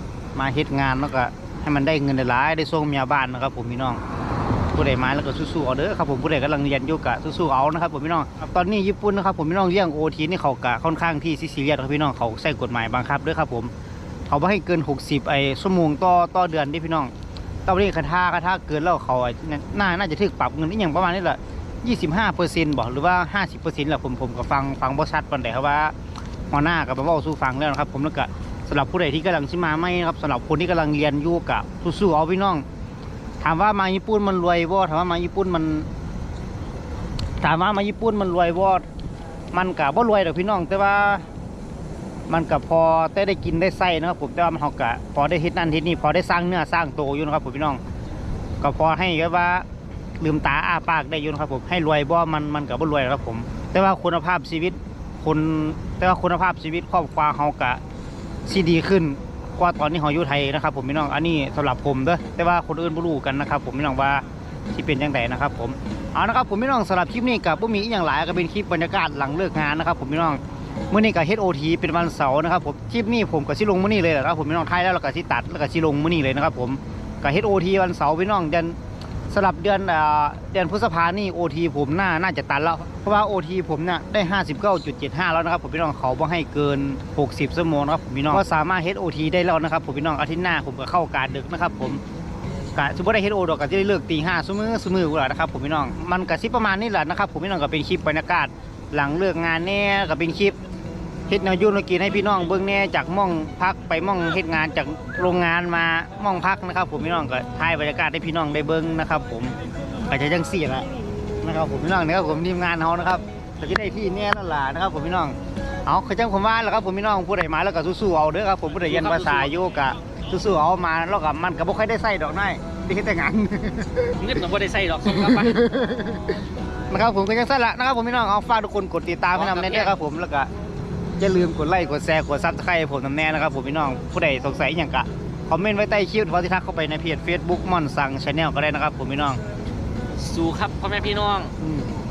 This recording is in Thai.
มาเฮ็ดงานแล้วก็ ให้มันได้เงินได้หลายได้ส่งเมียบ้านนะครับผมพี่น้องผู้ใดมาแล้วก็สู้ๆเอาเด้อครับผมผู้ใดกำลังเรียนอยู่กะสู้ๆเอานะครับผมพี่น้องตอนนี้ญี่ปุ่นนะครับผมพี่น้องเรื่องโอทีนี่เขากะค่อนข้างที่ซีเรียสครับพี่น้องเขาใส่กฎหมายบังคับด้วยครับผมเขาไม่ให้เกิน 60 ไอ้ชั่วโมงต่อต่อเดือนที่พี่น้องตอนนี้คาถาคาถาเกินแล้วเขาไอ้น่าน่าจะถึกปรับเงินนี่อย่างประมาณนี้แหละ25เปอร์เซ็นต์บอกหรือว่า 50เปอร์เซ็นต์แหละผมผมก็ฟังฟังบริษัทปันแต่ครับว่าหัวหน้ากับมาเว่าสู้ฟังแล้วนะครับผมแล้วก็ำหรับผู้ใดที่กำลังชิมาไม่นะครับสำหรับคนที่กำลังเรียนอยู่กับสู้ๆเอาพี่น้อง ถามว่ามาญี่ปุ่นมันรวยบ่ถามว่ามาญี่ปุ่นมัน ถามว่ามาญี่ปุ่นมันรวยบ่มันกับบ่รวยดอกพี่น้อง แต่ว่ามันก็พอได้ได้กินได้ใส่นะครับผมแต่ว่ามันเขากะพอได้เฮ็ดนั่นเฮ็ดนี่พอได้สร้างเนื้อสร้างตัวอยู่นะครับผมพี่น้องก็พอให้ก็ว่าลืมตาอ้าปากได้อยู่นะครับผมให้รวยบ่ มันมันก็บ่รวยครับผม แต่ว่าคุณภาพชีวิตคนแต่ว่าคุณภาพชีวิตครอบครัวเขากะ สิดีขึ้นกว่าตอนนี้เขาอยู่ไทยนะครับผมพี่น้องอันนี้สำหรับผมเด้อแต่ว่าคนอื่นบ่รู้กันนะครับผมพี่น้องว่าที่เป็นจังไดนะครับผมเอานะครับผมพี่น้องสำหรับคลิปนี้กับบ่มีอหย่างหลายก็เป็นคลิปบรรยากาศหลังเลิกงานนะครับผมพี่น้องเมื่อนี้กับ HOT เป็นวันเสาร์นะครับผมคลิปนี้ผมกับชิลงมื่อนี้เลยแหละครับผมพี่น้องไทยแล้วเรากับชิตัดแล้วกับชิลงมื่อนี้เลยนะครับผมกับ HOT วันเสาร์พี่น้องเดื อนสลับเดือนเดือนพฤษภานี่ OT ผมน่าน่าจะตันแล้ว เพราะว่า OT ผมเนี่ยได้ 59.75 แล้วนะครับผมพี่น้องเขาบ่ให้เกิน 60ชั่วโมงนะครับผมพี่น้องก็สามารถ HOT ได้แล้วนะครับผมพี่น้องอาทิตย์หน้าผมก็เข้าการดึกนะครับผมกะสมมติได้เฮดโอดอกก็จะได้เลิกตีห้าสมือสมือกูแหละนะครับผมพี่น้องมันกะสิประมาณนี้แหละนะครับผมพี่น้องก็เป็นคลิปบรรยากาศหลังเลิกงานแน่ก็เป็นคลิป เฮ็ดแนวอยุ่นกินให้พี่น้องเบิ่งแน่จากหม่องพักไปหม่องเฮ็ดงานจากโรงงานมาหม่องพักนะครับ ผมพี่น้องก็ถ่ายบรรยากาศให้พี่น้องได้เบิ่งนะครับ ผมก็จะจังสี่ละนะครับผมพี่น้องนะครับผมทีมงานเฮานะครับก็จะได้ที่แน่นั่นล่ะนะครับ ผมพี่น้องเอาคือจังผมว่าแหละครับผมพี่น้องผู้ใดมาแล้วก็สู้ๆเอาเด้อครับผมผู้ใดเรียนภาษาอยู่ก็สู้ๆเอามาแล้วก็มันก็บ่ค่อยได้ใส่ดอกน้อยได้เฮ็ดแต่งานเงินผมบ่ได้ใส่ดอกส่งกลับไปนะครับผมก็ยังสั้นละนะครับผมพี่น้องเอาฝากทุกคนกดติดตามให้นำแน่ด้วยครับผมแล้วก็ อย่าลืมกดไลค์กดแชร์กดซับสไครต์ผมนำแน่นะครับผมพี่น้องผู้ใดสงสัยอหย่างกะคอมเมนต์ไว้ใต้คลิปพอที่ทักเข้าไปในเพจ Facebook ม่อนสั่งชาแนลก็ได้นะครับผมพี่น้องสู้ครับพ่อแม่พี่น้องอืม